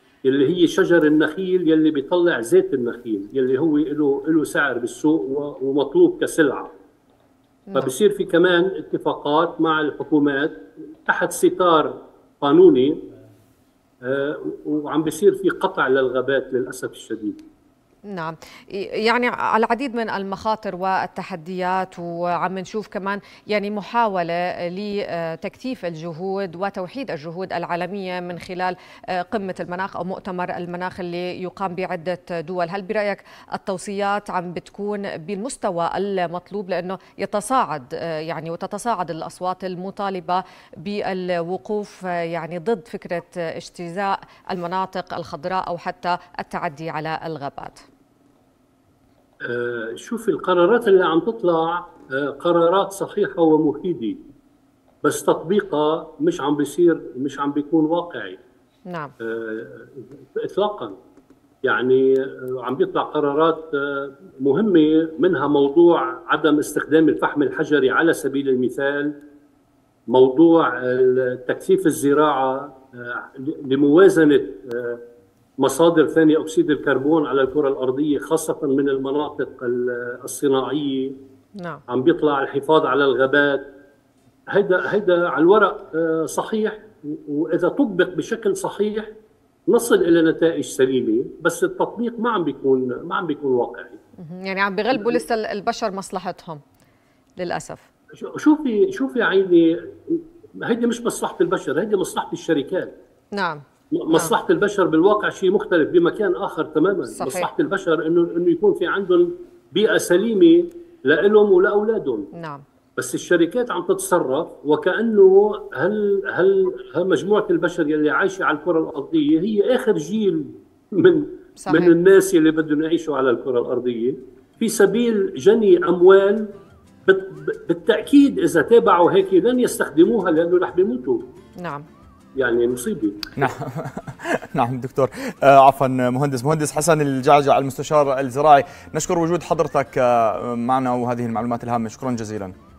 يلي هي شجر النخيل يلي بيطلع زيت النخيل يلي هو له له سعر بالسوق ومطلوب كسلعة نعم. فبصير في كمان اتفاقات مع الحكومات تحت ستار قانوني آه، وعم بيصير في قطع للغابات للأسف الشديد نعم. يعني العديد من المخاطر والتحديات وعم نشوف كمان يعني محاولة لتكثيف الجهود وتوحيد الجهود العالمية من خلال آه، قمة المناخ أو مؤتمر المناخ اللي يقام بعدة دول. هل برأيك التوصيات عم بتكون بالمستوى المطلوب لأنه يتصاعد آه، يعني وتتصاعد الأصوات المطالبة بالوقوف آه، يعني ضد فكرة اجتزاء المناطق الخضراء أو حتى التعدي على الغابات؟ شوف القرارات اللي عم تطلع آه، قرارات صحيحة ومفيدة بس تطبيقها مش عم بيصير مش عم بيكون واقعي. نعم. آه، اطلاقا. يعني عم بيطلع قرارات مهمة منها موضوع عدم استخدام الفحم الحجري على سبيل المثال موضوع تكثيف الزراعة لموازنة مصادر ثاني أكسيد الكربون على الكرة الأرضية خاصة من المناطق الصناعية. نعم. عم بيطلع الحفاظ على الغابات. هيدا هيدا على الورق آه، صحيح. وإذا طبق بشكل صحيح نصل إلى نتائج سليمة. بس التطبيق ما عم بيكون ما عم بيكون واقعي. يعني عم بيغلبوا لسه البشر مصلحتهم للأسف. شوفي شوفي عيني؟ هيدي مش مصلحة البشر هيدي مصلحة الشركات. نعم. مصلحة نعم. البشر بالواقع شيء مختلف بمكان آخر تماما صحيح. مصلحة البشر انه إنه يكون في عندهم بيئة سليمة لهم ولأولادهم نعم بس الشركات عم تتصرف وكأنه هل هل مجموعة البشر يلي عايشة على الكرة الأرضية هي آخر جيل من صحيح. من الناس اللي بدهم يعيشوا على الكرة الأرضية في سبيل جني أموال بالتأكيد إذا تابعوا هيك لن يستخدموها لأنه رح بيموتوا نعم يعني مصيبة. نعم. نعم دكتور. آه عفوا مهندس. مهندس حسن الجعجع المستشار الزراعي. نشكر وجود حضرتك آه معنا وهذه المعلومات الهامة. شكرا جزيلا.